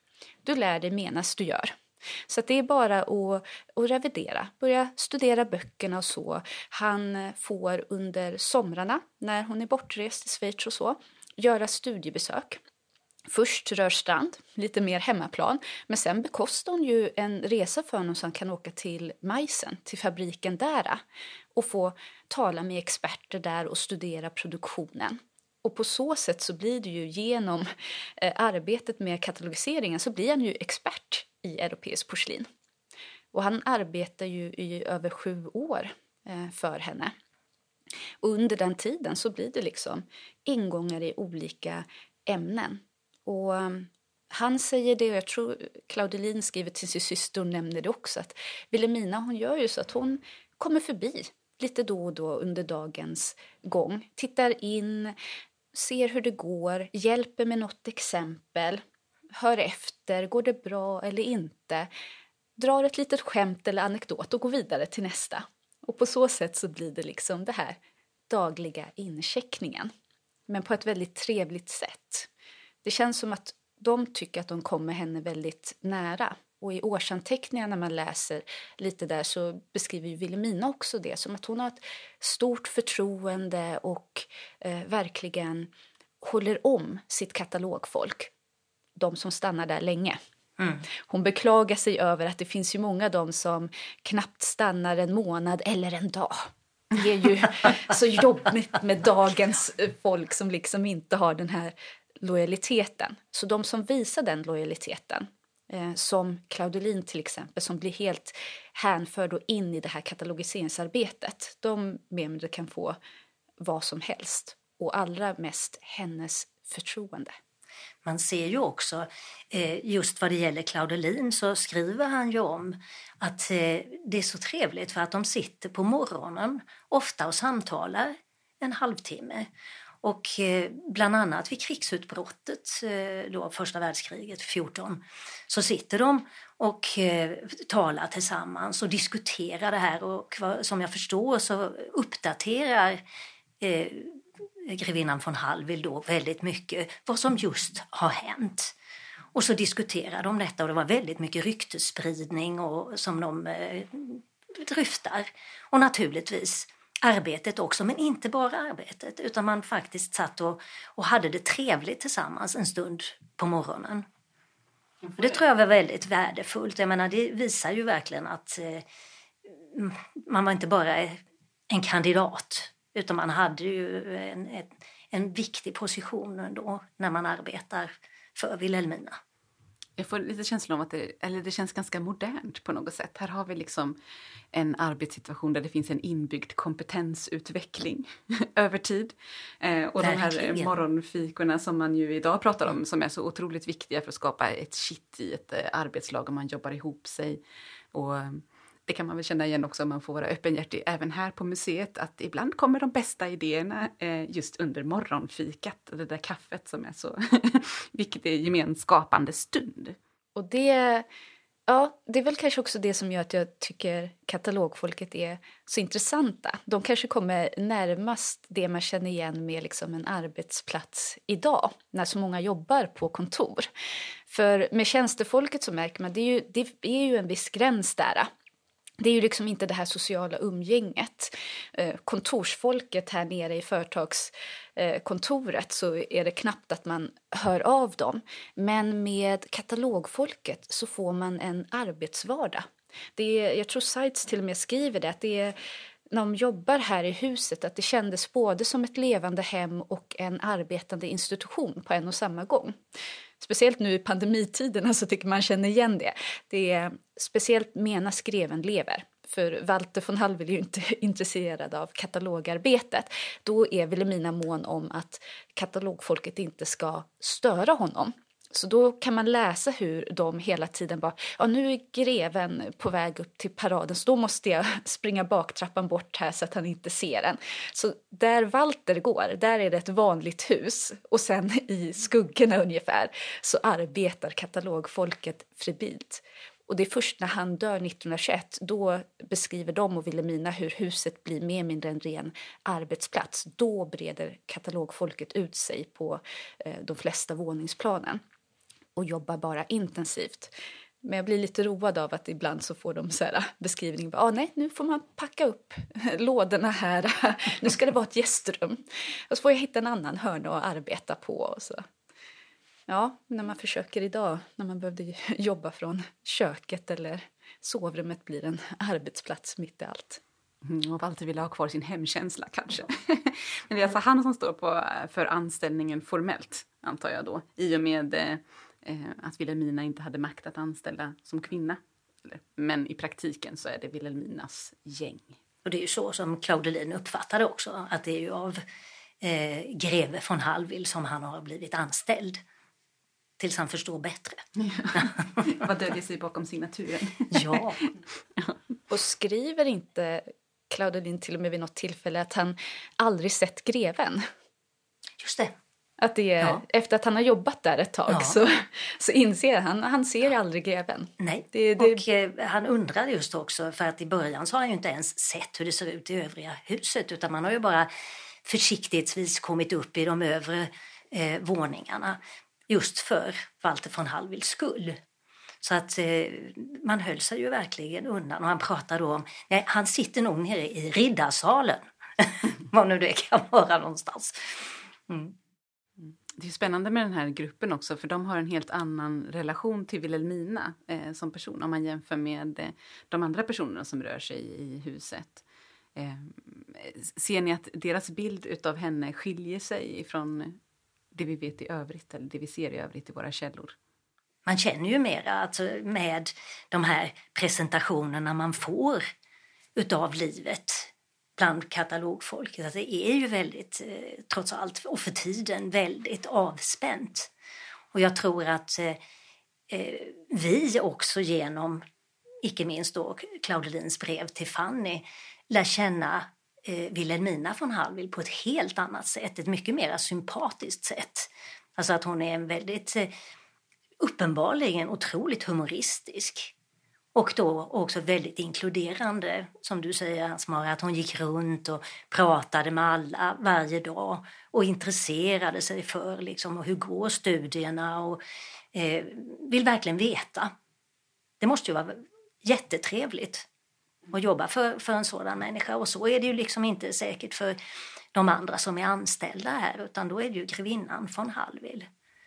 Du lär dig medan du gör. Så det är bara att, att revidera, börja studera böckerna och så. Han får under somrarna, när hon är bortrest i Schweiz och så, göra studiebesök Först Rörstrand, lite mer hemmaplan. Men sen bekostar hon ju en resa för honom så han kan åka till Majsen, till fabriken där äh, och få tala med experter där och studera produktionen. Och på så sätt så blir det ju genom eh, arbetet med katalogiseringen så blir han ju expert i europeisk porslin. Och han arbetar ju i över sju år eh, för henne. Och under den tiden så blir det liksom ingångar i olika ämnen. Och ehm, han säger det, och jag tror Claudelin skriver till sin syster och nämner det också, att Wilhelmina hon gör ju så att hon kommer förbi lite då och då under dagens gång. Tittar in, ser hur det går, hjälper med något exempel, hör efter, går det bra eller inte, drar ett litet skämt eller anekdot och går vidare till nästa. Och på så sätt så blir det liksom det här dagliga incheckningen. Men på ett väldigt trevligt sätt. Det känns som att de tycker att de kommer henne väldigt nära. Och i årsanteckningarna när man läser lite där så beskriver ju Wilhelmina också det som att hon har ett stort förtroende och eh, verkligen håller om sitt katalogfolk. De som stannar där länge. Mm. Hon beklagar sig över att det finns ju många de som knappt stannar en månad eller en dag. Det är ju så jobbigt med dagens folk som liksom inte har den här lojaliteten. Så de som visar den lojaliteten, eh, som Claudelin till exempel, som blir helt hänförd och in i det här katalogiseringsarbetet, de mer kan få vad som helst och allra mest hennes förtroende. Man ser ju också, eh, just vad det gäller Claudelin, så skriver han ju om att eh, det är så trevligt för att de sitter på morgonen ofta och samtalar en halvtimme. Och eh, bland annat vid krigsutbrottet, eh, då första världskriget 14, så sitter de och eh, talar tillsammans och diskuterar det här och som jag förstår så uppdaterar grevinnan von Hallwyl då väldigt mycket vad som just har hänt. Och så diskuterade de detta och det var väldigt mycket ryktesspridning och, som de eh, dryftar. Och naturligtvis arbetet också, men inte bara arbetet utan man faktiskt satt och, och hade det trevligt tillsammans en stund på morgonen. Och det tror jag var väldigt värdefullt. Jag menar, det visar ju verkligen att eh, man var inte bara en kandidat utan man hade ju en, en, en viktig position ändå när man arbetar för Vilhelmina. Jag får lite känslan av att det, eller det känns ganska modernt på något sätt. Här har vi liksom en arbetssituation där det finns en inbyggd kompetensutveckling över tid. Eh, och Verkligen. de här morgonfikorna som man ju idag pratar om som är så otroligt viktiga för att skapa ett kitt i ett eh, arbetslag och man jobbar ihop sig. Och det kan man väl känna igen också om man får vara öppenhjärtig även här på museet, att ibland kommer de bästa idéerna eh, just under morgonfikat, det där kaffet som är så viktig gemenskapande stund. Och det, ja, det är väl kanske också det som gör att jag tycker katalogfolket är så intressanta. De kanske kommer närmast det man känner igen med liksom en arbetsplats idag, när så många jobbar på kontor. För med tjänstefolket så märker man, det är ju, det är ju en viss gräns där det är ju liksom inte det här sociala umgänget. Eh, kontorsfolket här nere i företagskontoret så är det knappt att man hör av dem. Men med katalogfolket så får man en arbetsvardag. Det är, jag tror Sites till och med skriver det, att det är när de jobbar här i huset att det kändes både som ett levande hem och en arbetande institution på en och samma gång. Speciellt nu i pandemitiderna så tycker man känner igen det. Det är speciellt Mena Skreven lever. För Walter von Hall är ju inte intresserad av katalogarbetet. Då är Wilhelmina mån om att katalogfolket inte ska störa honom. Så då kan man läsa hur de hela tiden bara, ja nu är greven på väg upp till paraden så då måste jag springa baktrappan bort här så att han inte ser den. Så där Walter går, där är det ett vanligt hus och sen i skuggorna ungefär så arbetar katalogfolket fribilt. Och det är först när han dör 1921, då beskriver de och Wilhelmina hur huset blir mer eller mindre en ren arbetsplats. Då breder katalogfolket ut sig på eh, de flesta våningsplanen och jobbar bara intensivt. Men jag blir lite road av att ibland så får de så här beskrivning. Ah, nej, nu får man packa upp lådorna här. nu ska det vara ett gästrum. Och så får jag hitta en annan hörna att arbeta på. Och så. Ja, när man försöker idag, när man behövde jobba från köket eller sovrummet blir en arbetsplats mitt i allt. Mm, och alltid ville ha kvar sin hemkänsla kanske. Men det är alltså han som står på, för anställningen formellt, antar jag då, i och med eh, att Wilhelmina inte hade makt att anställa som kvinna. Men i praktiken så är det Wilhelminas gäng. Och det är ju så som Claudelin uppfattade också, att det är ju av eh, greve von Hallwyl som han har blivit anställd. Tills han förstår bättre. Vad döljer sig bakom signaturen? ja. Och skriver inte Claudelin till och med vid något tillfälle att han aldrig sett greven? Just det. Att det är, Ja. Efter att han har jobbat där ett tag Ja. så, så inser han han ser aldrig greven. Nej, Det- det- och eh, han undrade just också, för att i början så har han ju inte ens sett hur det ser ut i övriga huset utan man har ju bara försiktighetsvis kommit upp i de övre eh, våningarna just för Walter von Hallwyls skull. Så att eh, man höll sig ju verkligen undan och han pratade då om, nej han sitter nog nere i riddarsalen. Var nu det kan vara någonstans. Det är spännande med den här gruppen också för de har en helt annan relation till Wilhelmina eh, som person om man jämför med eh, de andra personerna som rör sig i huset. Eh, ser ni att deras bild utav henne skiljer sig ifrån det vi vet i övrigt eller det vi ser i övrigt i våra källor? Man känner ju mera alltså, med de här presentationerna man får utav livet bland katalogfolket. Att det är ju väldigt, eh, trots allt, och för tiden väldigt avspänt. Och jag tror att eh, eh vi också genom, icke minst då Claudelins brev till Fanny, lär känna eh, Wilhelmina von Hallwyl på ett helt annat sätt, ett mycket mer sympatiskt sätt. Alltså att hon är en väldigt eh, uppenbarligen otroligt humoristisk. Och då också väldigt inkluderande, som du säger Ansmara, att hon gick runt och pratade med alla varje dag och intresserade sig för liksom, hur går studierna och eh, vill verkligen veta. Det måste ju vara jättetrevligt att jobba för, för en sådan människa och så är det ju liksom inte säkert för de andra som är anställda här utan då är det ju grevinnan von Hallwyl